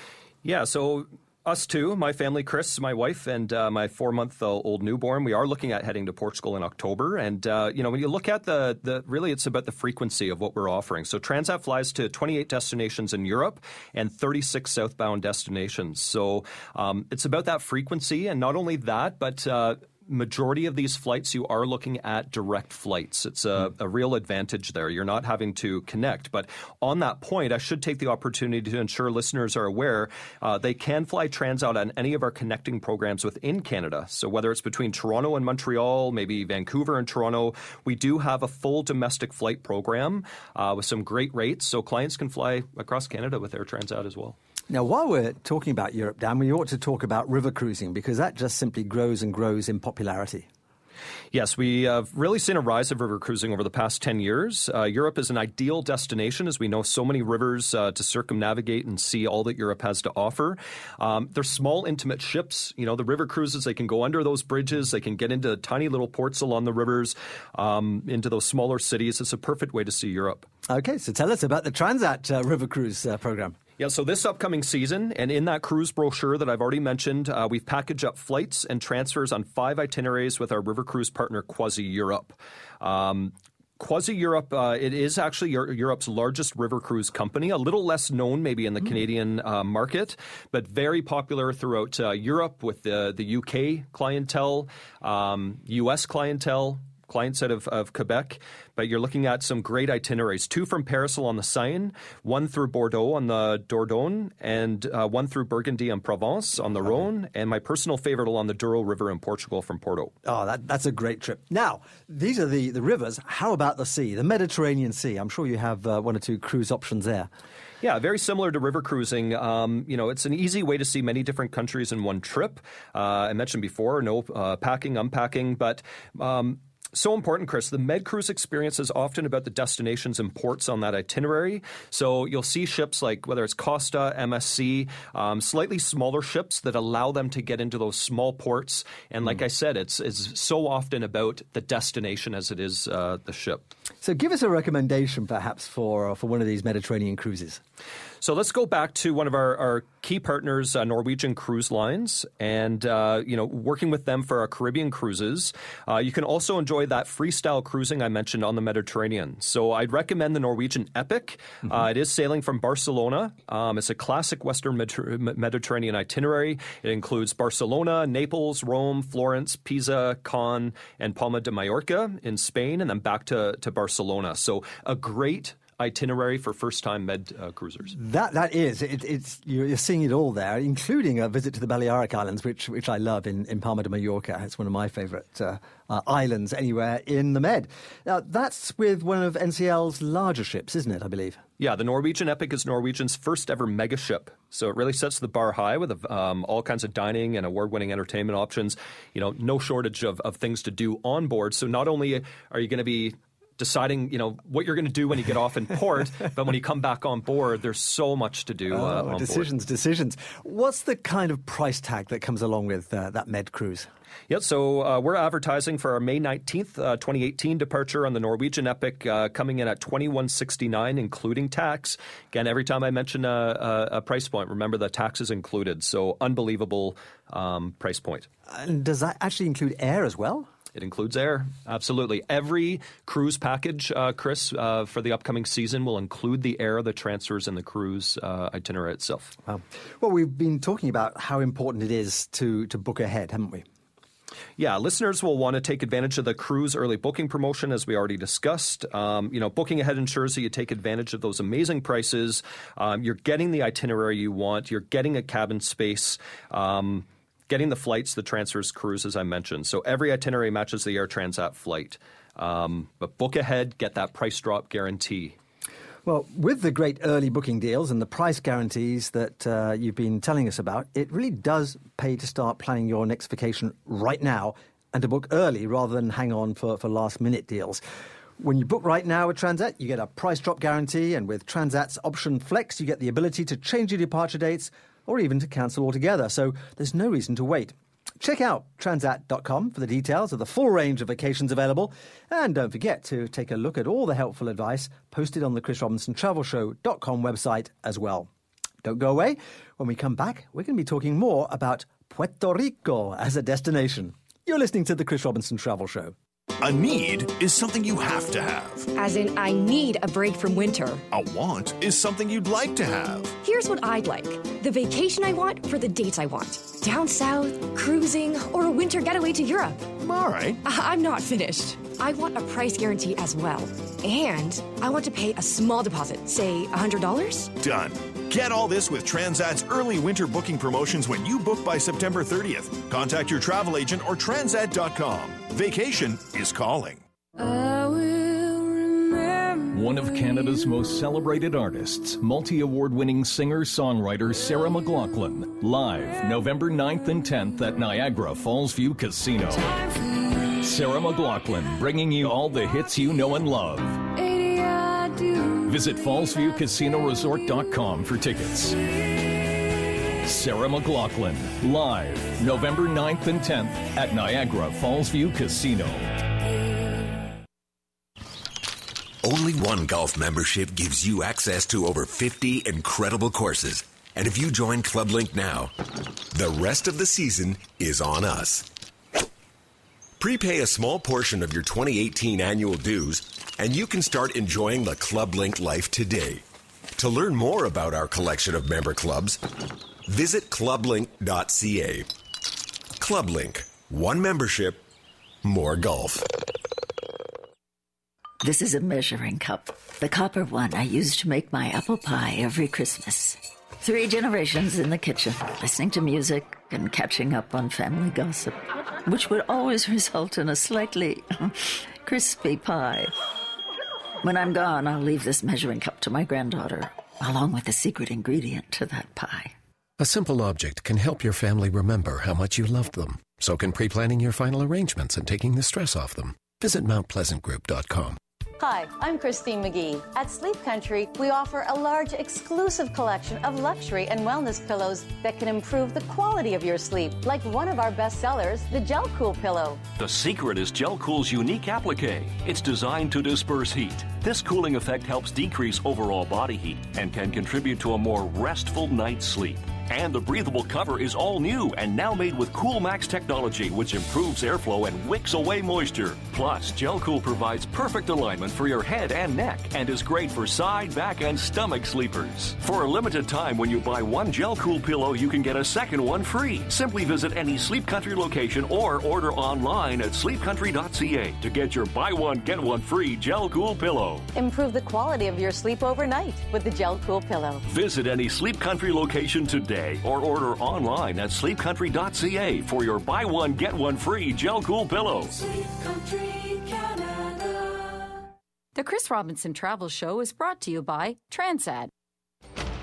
Yeah, so us too, my family, Chris, my wife, and uh, my four-month-old newborn. We are looking at heading to Portugal in October, and uh, you know when you look at the the really, it's about the frequency of what we're offering. So Transat flies to 28 destinations in Europe and 36 southbound destinations. So um, it's about that frequency, and not only that, but uh, majority of these flights, you are looking at direct flights. It's a, mm. a, real advantage there. You're not having to connect. But on that point, I should take the opportunity to ensure listeners are aware uh, they can fly Transat on any of our connecting programs within Canada. So whether it's between Toronto and Montreal, maybe Vancouver and Toronto, we do have a full domestic flight program uh, with some great rates. So clients can fly across Canada with Air Transat as well. Now, while we're talking about Europe, Dan, we ought to talk about river cruising because that just simply grows and grows in popularity. Yes, we have really seen a rise of river cruising over the past 10 years. Uh, Europe is an ideal destination as we know so many rivers uh, to circumnavigate and see all that Europe has to offer. Um, they're small, intimate ships. You know, the river cruises, they can go under those bridges, they can get into tiny little ports along the rivers, um, into those smaller cities. It's a perfect way to see Europe. Okay, so tell us about the Transat uh, River Cruise uh, program. Yeah, so this upcoming season, and in that cruise brochure that I've already mentioned, uh, we've packaged up flights and transfers on five itineraries with our river cruise partner, CroisiEurope. Um, Croisière Europe, uh, it is actually Europe's largest river cruise company, a little less known maybe in the mm. Canadian uh, market, but very popular throughout uh, Europe with the, the UK clientele, um, US clientele, clients out of, of Quebec, but you're looking at some great itineraries. Two from Paris along the Seine, one through Bordeaux on the Dordogne, and uh, one through Burgundy and Provence on the Rhone, and my personal favorite along the Douro River in Portugal from Porto. Oh, that, that's a great trip. Now, these are the, the rivers. How about the sea, the Mediterranean Sea? I'm sure you have uh, one or two cruise options there. Yeah, very similar to river cruising. Um, you know, it's an easy way to see many different countries in one trip. Uh, I mentioned before, no uh, packing, unpacking, but um, so important, Chris. The Med Cruise experience is often about the destinations and ports on that itinerary. So you'll see ships like whether it's Costa, MSC, um, slightly smaller ships that allow them to get into those small ports. And like mm. I said, it's it's so often about the destination as it is uh, the ship. So, give us a recommendation, perhaps, for uh, for one of these Mediterranean cruises. So let's go back to one of our, our key partners, uh, Norwegian Cruise Lines, and uh, you know working with them for our Caribbean cruises. Uh, you can also enjoy that freestyle cruising I mentioned on the Mediterranean. So I'd recommend the Norwegian Epic. Mm-hmm. Uh, it is sailing from Barcelona. Um, it's a classic Western Mediter- Mediterranean itinerary. It includes Barcelona, Naples, Rome, Florence, Pisa, Cannes, and Palma de Mallorca in Spain, and then back to, to Barcelona. So a great itinerary for first-time med uh, cruisers. That that is, it, it's you're seeing it all there, including a visit to the Balearic Islands, which which I love in, in Palma de Mallorca. It's one of my favourite uh, uh, islands anywhere in the Med. Now that's with one of NCL's larger ships, isn't it? I believe. Yeah, the Norwegian Epic is Norwegian's first ever mega ship. So it really sets the bar high with um, all kinds of dining and award-winning entertainment options. You know, no shortage of, of things to do on board. So not only are you going to be deciding, you know, what you're going to do when you get off in port, but when you come back on board, there's so much to do. Uh, oh, decisions, board. decisions. What's the kind of price tag that comes along with uh, that Med cruise? Yeah, so uh, we're advertising for our May 19th, uh, 2018 departure on the Norwegian Epic, uh, coming in at 2169 including tax. Again, every time I mention a, a, a, price point, remember the tax is included. So unbelievable um, price point. And does that actually include air as well? It includes air. Absolutely. Every cruise package, uh, Chris, uh, for the upcoming season will include the air, the transfers, and the cruise uh, itinerary itself. Wow. Well, we've been talking about how important it is to, to book ahead, haven't we? Yeah, listeners will want to take advantage of the cruise early booking promotion, as we already discussed. Um, you know, booking ahead ensures that you take advantage of those amazing prices. Um, you're getting the itinerary you want. You're getting a cabin space. Um, getting the flights, the transfers, cruise, as I mentioned. So every itinerary matches the Air Transat flight. Um, but book ahead, get that price drop guarantee. Well, with the great early booking deals and the price guarantees that uh, you've been telling us about, it really does pay to start planning your next vacation right now and to book early rather than hang on for, for last minute deals. When you book right now with Transat, you get a price drop guarantee, and with Transat's option flex, you get the ability to change your departure dates or even to cancel altogether, so there's no reason to wait. Check out transat.com for the details of the full range of vacations available. And don't forget to take a look at all the helpful advice posted on the Chris Robinson Travel Show.com website as well. Don't go away. When we come back, we're going to be talking more about Puerto Rico as a destination. You're listening to the Chris Robinson Travel Show. A need is something you have to have. As in, I need a break from winter. A want is something you'd like to have. Here's what I'd like the vacation I want for the dates I want down south, cruising, or a winter getaway to Europe. All right. Ah, I'm not finished. I want a price guarantee as well. And I want to pay a small deposit, say $100. Done. Get all this with Transat's early winter booking promotions when you book by September 30th. Contact your travel agent or transat.com. Vacation is calling. One of Canada's most celebrated artists, multi award winning singer songwriter Sarah McLachlan, live November 9th and 10th at Niagara Falls View Casino. Sarah McLachlan bringing you all the hits you know and love. Visit FallsViewCasinoResort.com for tickets. Sarah McLachlan, live November 9th and 10th at Niagara Falls View Casino. Only one golf membership gives you access to over 50 incredible courses. And if you join Club Link now, the rest of the season is on us. Prepay a small portion of your 2018 annual dues, and you can start enjoying the Club Link life today. To learn more about our collection of member clubs, visit clublink.ca. Clublink, one membership, more golf. This is a measuring cup, the copper one I use to make my apple pie every Christmas. Three generations in the kitchen, listening to music and catching up on family gossip, which would always result in a slightly crispy pie. When I'm gone, I'll leave this measuring cup to my granddaughter, along with the secret ingredient to that pie. A simple object can help your family remember how much you loved them. So can pre planning your final arrangements and taking the stress off them. Visit MountPleasantGroup.com. Hi, I'm Christine Magee. At Sleep Country, we offer a large exclusive collection of luxury and wellness pillows that can improve the quality of your sleep, like one of our best sellers, the Gel Cool pillow. The secret is Gel Cool's unique applique. It's designed to disperse heat. This cooling effect helps decrease overall body heat and can contribute to a more restful night's sleep. And the breathable cover is all new and now made with CoolMax technology, which improves airflow and wicks away moisture. Plus, Gel Cool provides perfect alignment for your head and neck and is great for side, back, and stomach sleepers. For a limited time, when you buy one Gel Cool pillow, you can get a second one free. Simply visit any Sleep Country location or order online at sleepcountry.ca to get your buy one, get one free Gel Cool pillow. Improve the quality of your sleep overnight with the Gel Cool pillow. Visit any Sleep Country location today or order online at sleepcountry.ca for your buy one, get one free Gel Cool pillow. The Chris Robinson Travel Show is brought to you by Transat.